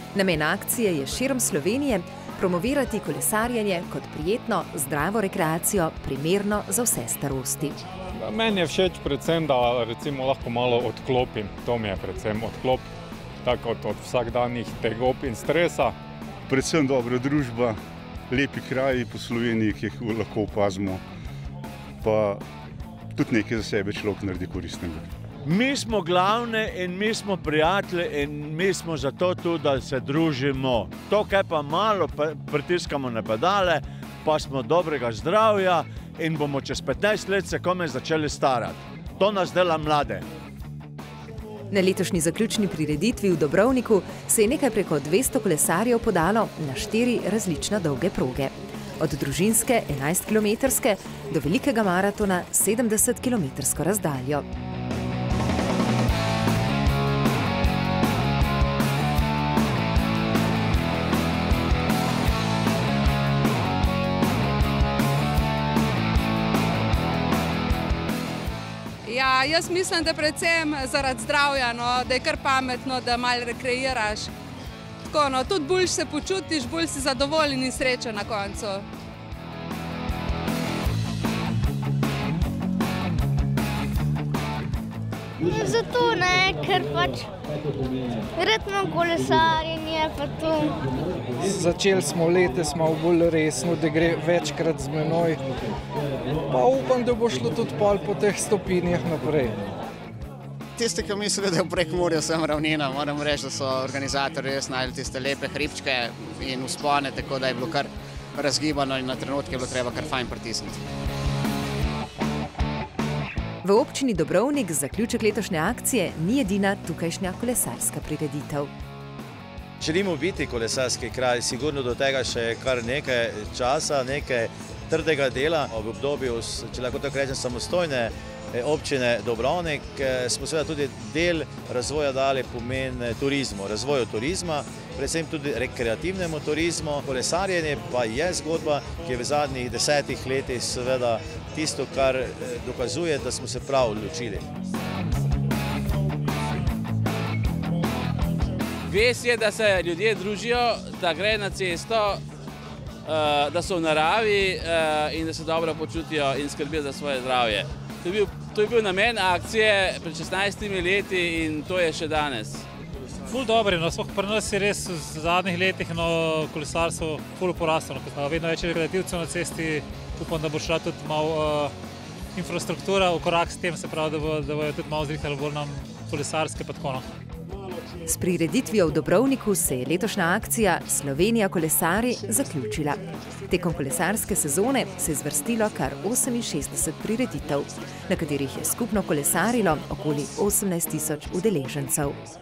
Namen akcije je širom Slovenije promovirati kolesarjenje kot prijetno, zdravo rekreacijo, primerno za vse starosti. Meni je všeč predvsem, da recimo lahko malo odklopim. To mi je predvsem odklop tako od, od vsakdanjih tegob in stresa. Predvsem dobra družba, lepi kraji po Sloveniji, ki jih lahko opazimo, pa tudi nekaj za sebe človek naredi koristnega. Mi smo glavne in mi smo prijatelji in mi smo zato tu, da se družimo. To, kaj pa malo pritiskamo na pedale, pa smo dobrega zdravja in bomo čez 15 let se kome začeli starati. To nas dela mlade. Na letošnji zaključni prireditvi v Dobrovniku se je nekaj preko 200 kolesarjev podalo na štiri različne dolge proge. Od družinske 11-kilometrske do velikega maratona 70-kilometrsko razdaljo. Ja, jaz mislim, da predvsem zaradi zdravja, no, da je kar pametno, da malo rekreiraš. Tako, no, tudi bolj se počutiš, bolj si zadovoljen in srečen na koncu. Zato ne, ker pač redno kolesarjenje pa to. Začeli smo letos malo bolj resno, da gre večkrat z menoj. Pa upam, da bo šlo tudi pol po teh stopinjah naprej. Tisti, ki mislijo, da je v prekomorju sem ravnina, moram reči, da so organizatorji res najdli tiste lepe hribčke in uspone, tako da je bilo kar razgibano in na trenutke je bilo treba kar fajn pritisniti. V občini Dobrovnik zaključek letošnje akcije ni edina tukajšnja kolesarska prireditev. Želimo biti kolesarski kraj, sigurno do tega še kar nekaj časa, nekaj trdega dela. V obdobju, če lahko tako rečem, samostojne občine Dobrovnik smo seveda tudi del razvoja dali pomen turizmu, razvoju turizma, predvsem tudi rekreativnemu turizmu. Kolesarjenje pa je zgodba, ki je v zadnjih desetih letih seveda tisto, kar dokazuje, da smo se prav odločili. Ves je, da se ljudje družijo, da gre na cesto, da so v naravi in da se dobro počutijo in skrbijo za svoje zdravje. To je bil, to je bil namen akcije pred 16 leti in to je še danes. Ful dobro, no, sploh pri nas je res v zadnjih letih no, kolesarstvo ful porastlo. No, vedno več rekreativcev na cesti, upam, da bo šla tudi malo uh, infrastruktura v korak s tem, se pravi, da bojo bo tudi malo zrihtali bolj nam kolesarske pa tako. No. S prireditvijo v Dobrovniku se je letošnja akcija Slovenija kolesari zaključila. Tekom kolesarske sezone se je zvrstilo kar 68 prireditev, na katerih je skupno kolesarilo okoli 18 tisoč udeležencev.